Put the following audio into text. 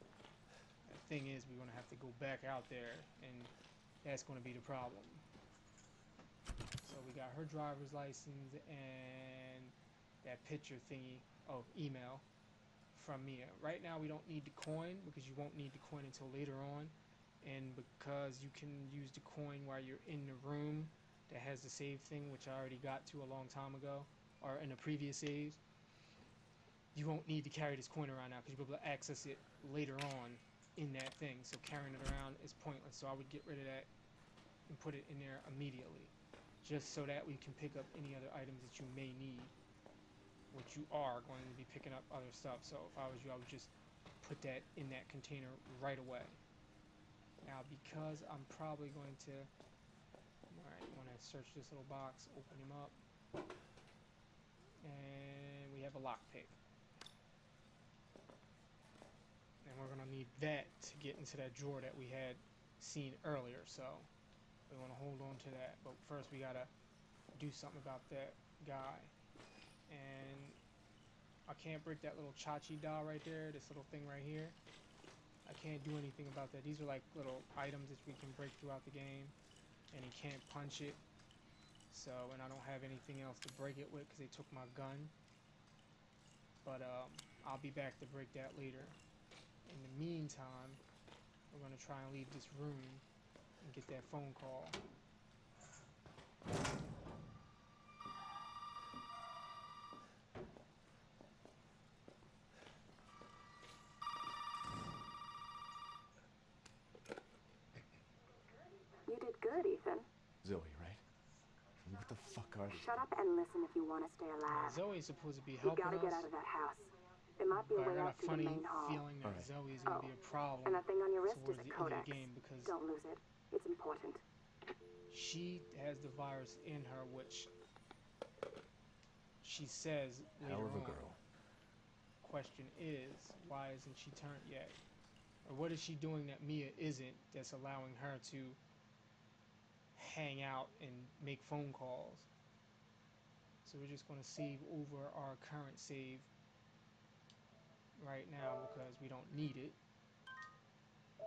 The thing is, we're going to have to go back out there, and that's going to be the problem. So we got her driver's license and that picture thingy of email from Mia. Right now we don't need the coin because you won't need the coin until later on. And because you can use the coin while you're in the room that has the save thing, which I already got to a long time ago, or in a previous saves, you won't need to carry this coin around now because you'll be able to access it later on in that thing. So carrying it around is pointless. So I would get rid of that and put it in there immediately. Just so that we can pick up any other items that you may need. Which you are going to be picking up other stuff. So if I was you, I would just put that in that container right away. Now because I'm probably going to Alright, when I search this little box, open him up. And we have a lockpick. And we're gonna need that to get into that drawer that we had seen earlier, so we wanna hold on to that. But first we gotta do something about that guy. And I can't break that little Chachi doll right there, this little thing right here. I can't do anything about that. These are like little items that we can break throughout the game. And he can't punch it. So, and I don't have anything else to break it with because they took my gun. But um, I'll be back to break that later. In the meantime, we're gonna try and leave this room and get that phone call. You did good, Ethan. Zoe, right? What the fuck are these? Shut up and listen if you want to stay Now, alive. Zoe's supposed to be You helping gotta us, get out of that house. There might be a but I way out a through the funny main hall. feeling that Alright. Zoe's gonna Oh, be a oh, problem And that thing on your wrist towards is a the end of codex. the game because Don't lose it. It's important. she has the virus in her, which she says later Hell of a on. girl. Question is, why isn't she turned yet? Or what is she doing that Mia isn't that's allowing her to hang out and make phone calls? So we're just going to save over our current save right now because we don't need it.